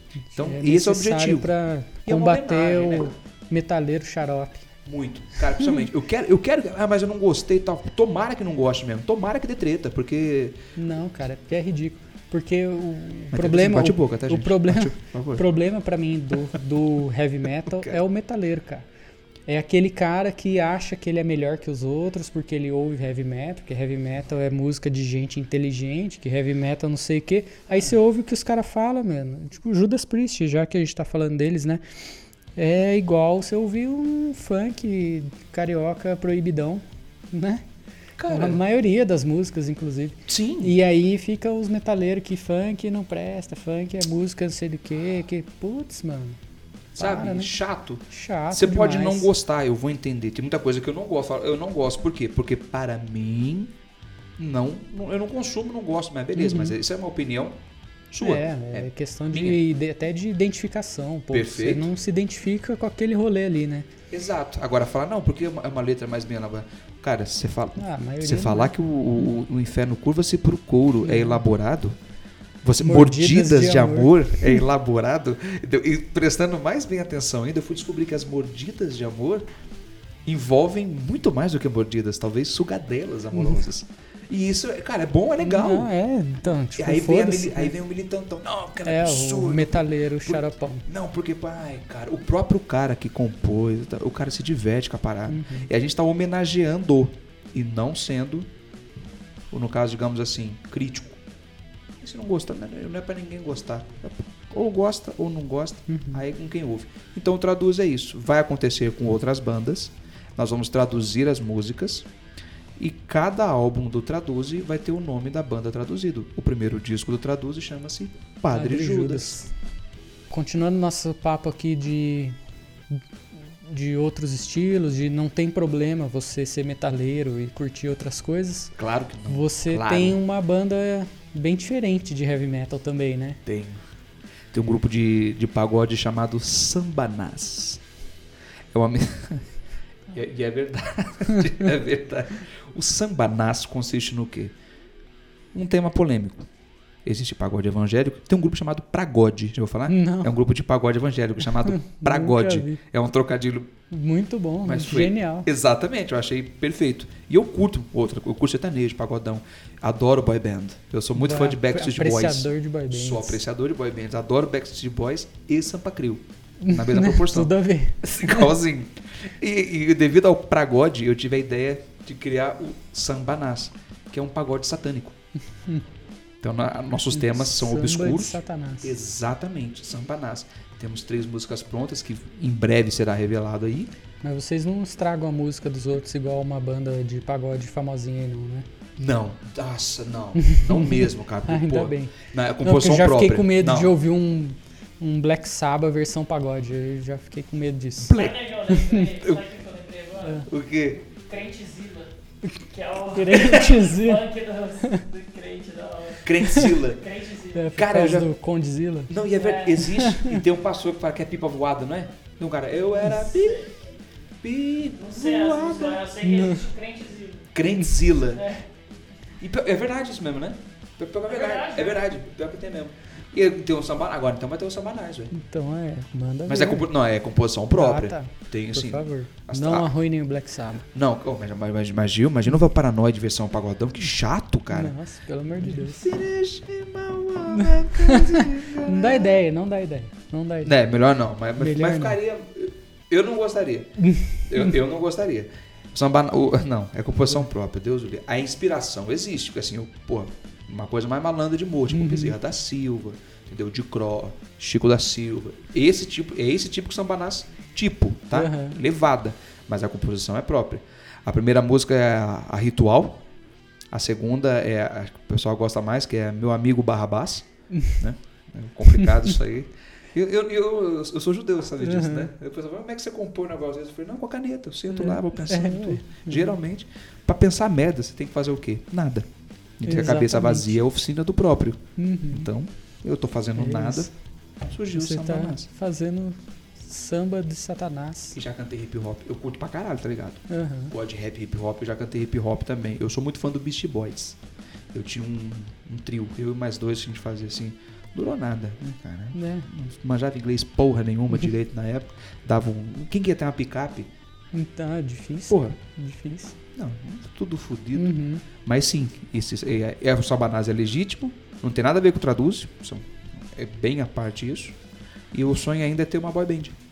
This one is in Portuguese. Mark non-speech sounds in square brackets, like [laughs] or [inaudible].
Então, esse é o objetivo. para E é uma combater homenagem, o né? metaleiro xarope. Muito. Cara, principalmente. eu quero, eu quero. Ah, mas eu não gostei e tal. Tomara que não goste mesmo. Tomara que dê treta, porque. Não, cara, porque é ridículo. Porque o Mas problema. Bate o, boca, tá, o gente? problema, Bate- por favor. o problema para mim do, do heavy metal é o metaleiro, cara. É aquele cara que acha que ele é melhor que os outros porque ele ouve heavy metal, que heavy metal é música de gente inteligente, que heavy metal não sei o quê. Aí você ouve o que os caras falam, mano. Tipo, Judas Priest, já que a gente tá falando deles, né? É igual você ouvir um funk carioca proibidão, né? Cara, a maioria das músicas, inclusive. sim. E aí fica os metaleiros que funk não presta, funk é música não sei do que, que putz, mano, sabe? para, né? Chato. chato Você pode demais. não gostar, eu vou entender. Tem muita coisa que eu não gosto. Eu não gosto, por quê? Porque para mim, não, não- eu não consumo, não gosto, mas beleza, mas isso é uma opinião sua. Uhum. É, é, É. questão minha. de, de- até de identificação, pô. Perfeito. Você não se identifica com aquele rolê ali, né? É, Exato. Agora, falar, não, porque é uma, é uma letra mais bem elaborada. Cara, você fala. Ah, a maioria Você não. falar que o, o- o inferno curva-se pro couro é elaborado? Você, mordidas, Mordidas de, de amor. [laughs] é elaborado? Então, E prestando mais bem atenção ainda, eu fui descobrir que as mordidas de amor envolvem muito mais do que mordidas, talvez sugadelas amorosas. E isso, cara, é bom, é legal. Uhum. Não, é, então, E tipo, aí, vem a foda-se. mili- aí vem o militantão. Não, cara, é É, o absurdo. metaleiro xaropão. Não, porque, ai, cara, o próprio cara que compôs, tá, o cara se diverte com a parada. E a gente tá homenageando e não sendo, ou no caso, digamos assim, crítico. E se não gosta, né, não é pra ninguém gostar. Ou gosta ou não gosta, aí é com quem ouve. Então traduz é isso. Vai acontecer com outras bandas. Nós vamos traduzir as músicas. E cada álbum do Traduze vai ter o nome da banda traduzido. O primeiro disco do Traduze chama-se Padre, Judas. Continuando nosso papo aqui de de outros estilos, de não tem problema você ser metaleiro e curtir outras coisas. Claro que não. Você Claro. tem uma banda bem diferente de heavy metal também, né? Tem. Tem um grupo de, de pagode chamado Sambanás. É uma. me- [laughs] e, é, e é verdade. [laughs] É verdade. O Sambanás consiste no quê? Um tema polêmico. Existe pagode evangélico. Tem um grupo chamado Pragode. Já vou falar? Não. É um grupo de pagode evangélico chamado Pragode. vi. É um trocadilho Muito bom, Mas foi. genial. Exatamente, eu achei perfeito. E eu curto outra, eu curto sertanejo, pagodão. Adoro boy band. Eu sou muito fã de Backstreet Boys. Apreciador de boy bands. Sou apreciador de boy bands. Adoro Backstreet Boys e Sampa Crio. [laughs] Na mesma proporção. Tudo assim, a ver. Igualzinho. E, e devido ao pragode, eu tive a ideia de criar o Sambanás, que é um [laughs] pagode satânico. Então, na- nossos temas são Samba de obscuros. Satanás. Exatamente, Sambanás. Temos três músicas prontas que em breve será revelado aí. Mas vocês não estragam a música dos outros igual uma banda de pagode famosinha aí, não, né? Ah, Não, nossa, não. Não mesmo, cara. porque, [laughs] Ainda pô, bem. Na é Não, porque composição eu já própria. fiquei com medo não. de ouvir um, um Black Sabbath versão pagode. Eu já fiquei com medo disso. Play. Sabe o que eu lembrei? Sabe o que eu lembrei agora? O quê? Crentezilla. Que é o Crentezilla. funk do, do crente da Crenzila. Crentezilla. É, por Cara, causa eu já- do Condzilla. Não, e é verdade. Existe. E tem um pastor que fala que é pipa voada, não é? Não, cara, eu era pi, pi Não sei é. as músicas, voada. mas eu sei que existe o Crentezilla. Crenzila. É. E pe- é verdade isso mesmo, né? Pior que É verdade, verdade. é verdade. Pior que tem mesmo. E tem um samba. Agora então vai ter um sambanás, velho. Então é, manda Mas ver. é, compo... não, é composição própria. Ah, tá. Tem Por assim. favor. as- Não a- arruinem o Black Sabbath. Não, oh, mas, mas, mas, mas Gil, imagina o paranoia de versão pagodão, que chato, cara. Nossa, pelo amor de Deus. Não Não dá ideia, não dá ideia. Não dá ideia. É, melhor não, mas, mas- Melhor mas não. ficaria. Eu não gostaria. eu, eu não gostaria. Samba, o- não, é composição própria, Deus o livre. A inspiração existe, porque assim, eu, porra, uma coisa mais malandra de morte, Uhum. tipo Bezerra da Silva, entendeu? De Cro, Chico da Silva. Esse tipo, é esse tipo que sambanás tipo, tá? Aham. Levada, mas a composição é própria. A primeira música é a, a Ritual, a segunda é a que o pessoal gosta mais, que é Meu Amigo [laughs] Barrabás, né? É complicado isso aí. Eu, eu, eu, eu sou judeu, sabe Uhum. disso, né? Eu pensava, como é que você compõe um negócio? desse?" Eu falei, não, com a caneta, eu É. sento lá, vou pensando em tudo. Geralmente, pra pensar merda, você tem que fazer o quê? Nada. E ter a cabeça Exatamente. vazia é a oficina do próprio. Uhum. Então, eu tô fazendo É nada, isso. surgiu o Você tá Sambanás. fazendo samba de Satanás. E já cantei hip hop, eu curto pra caralho, tá ligado? Aham. Gosto de rap, hip hop, eu já cantei hip hop também. Eu sou muito fã do Beastie Boys. Eu tinha um, um trio, eu e mais dois a gente fazia assim. Durou nada, né, cara? Né? Não manjava inglês porra nenhuma Uhum. direito na época. Dava um. Quem que ia ter uma picape? Então, é difícil. Porra, Difícil. não, tudo fodido. Uhum. Mas sim, esse, é, é, o Sabanás é legítimo, não tem nada a ver com o Traduz, são, é bem à parte isso. E o sonho ainda é ter uma boy band.